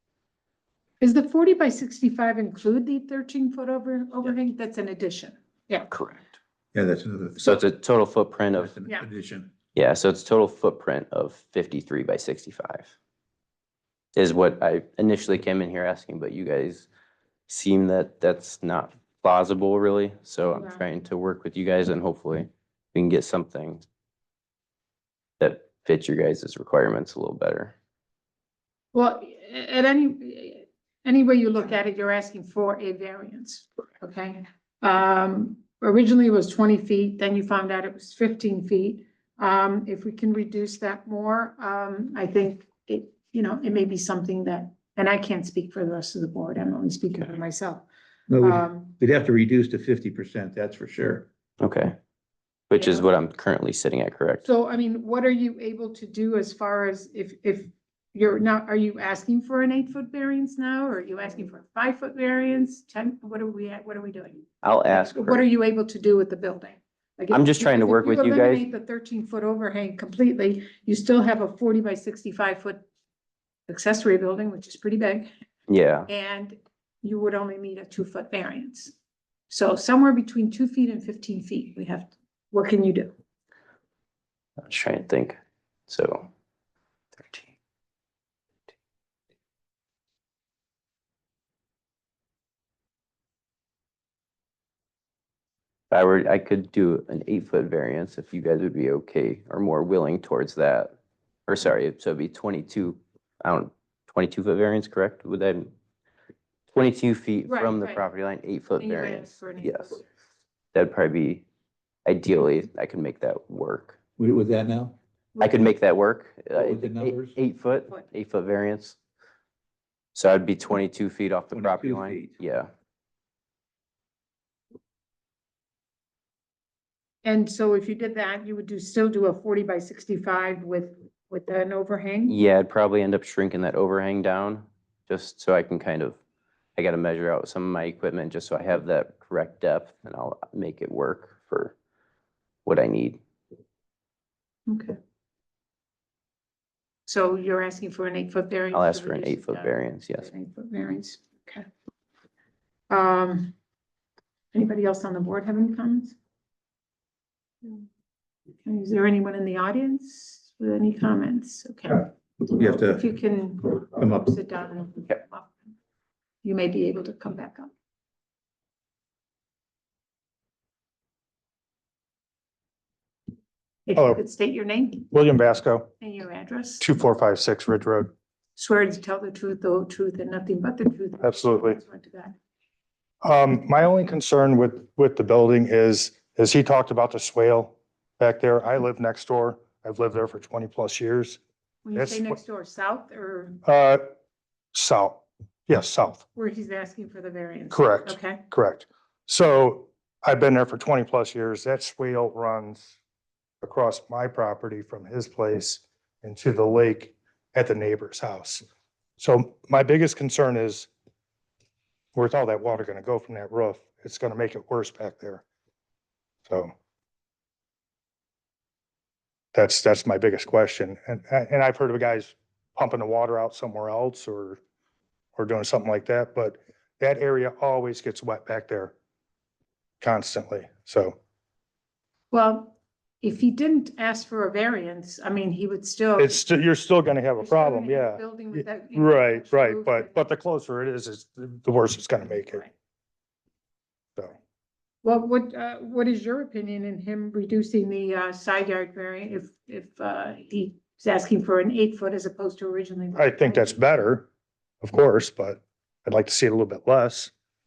Is the forty by sixty-five include the thirteen foot over, overhang? That's an addition. Correct. Yeah, that's another. So it's a total footprint of, that's an Yeah. Addition. yeah, so it's total footprint of fifty-three by sixty-five is what I initially came in here asking, but you guys seem that that's not plausible really. So I'm Yeah. trying to work with you guys and hopefully we can get something that fits your guys' requirements a little better. Well, a- at any, any way you look at it, you're asking for a variance, okay? Um, originally it was twenty feet, then you found out it was fifteen feet. Um, if we can reduce that more, um, I think it, you know, it may be something that, and I can't speak for the rest of the board, I'm only speaking for myself. No, we'd- Um, we'd have to reduce to fifty percent, that's for sure. Okay. Which is Yeah. what I'm currently sitting at, correct? so I mean, what are you able to do as far as if, if you're not, are you asking for an eight-foot variance now? Or are you asking for a five-foot variance, ten, what are we, at? what are we doing? I'll ask What are her. you able to do with the building? Like, I'm if- just trying to because if work with you guys. eliminate The thirteen-foot overhang completely, you still have a forty by sixty-five foot accessory building, which is pretty big, Yeah, and you would only need a two-foot variance. So somewhere between two feet and fifteen feet, we have, what can you do? I was trying to think. So thirteen. If I were, I could do an eight-foot variance if you guys would be okay or more willing towards that. Or sorry, so it'd be twenty-two, I don't, twenty-two foot variance, correct? Would that, twenty-two feet Right, from the right. property line, eight-foot And you might ask variance? for an eight-foot Yes. That'd probably be, ideally, I could make that work. With, with that now? I could make that work. uh, What would the eight- numbers? Eight foot, Foot. eight foot variance. So I'd be twenty-two feet off the 22 property line. feet. Yeah, And so if you did that, you would do, still do a forty by sixty-five with, with an overhang? yeah, I'd probably end up shrinking that overhang down, just so I can kind of, I gotta measure out some of my equipment, just so I have that correct depth, and I'll make it work for what I need. Okay. So you're asking for an eight-foot variance? I'll to ask for an reduce it eight-foot down variance, to yes. an Eight-foot variance, okay. Um, anybody else on the board have any comments? Okay, Is there anyone in the audience with any comments? Okay, You have if you to can come up. sit down and come up, you may be able to come back up. If Hello. you could state your name William Vasco, and your address. two four five six Ridge Road. Swear to tell the truth, the whole truth, and nothing but the truth. Absolutely. Swear to God. Um, my only concern with, with the building is, is he talked about the swale back there. I live next door. I've lived there for twenty plus years. When you say That's what- next door, south or Uh, south, yes, south, where he's asking for the variance? correct, Okay, correct. So I've been there for twenty plus years. That swale runs across my property from his place and to the lake at the neighbor's house. So my biggest concern is where's all that water gonna go from that roof? It's gonna make it worse back there. So that's, that's my biggest question. And, and I've heard of guys pumping the water out somewhere else or, or doing something like that, but that area always gets wet back there constantly. So well, if he didn't ask for a variance, I mean, he would still. it's, still- you're still gonna have You're a still gonna problem, have a yeah. Building Y- with that. you know, Right, thatched right, roof but, with- but the closer it is, it's, the worse it's gonna make it, Right. so. Well, what, uh, what is your opinion in him reducing the, uh, side yard variance if, if, uh, he's asking for an eight foot as opposed to originally? I think that's better, of course, but I'd like to see it a little bit less.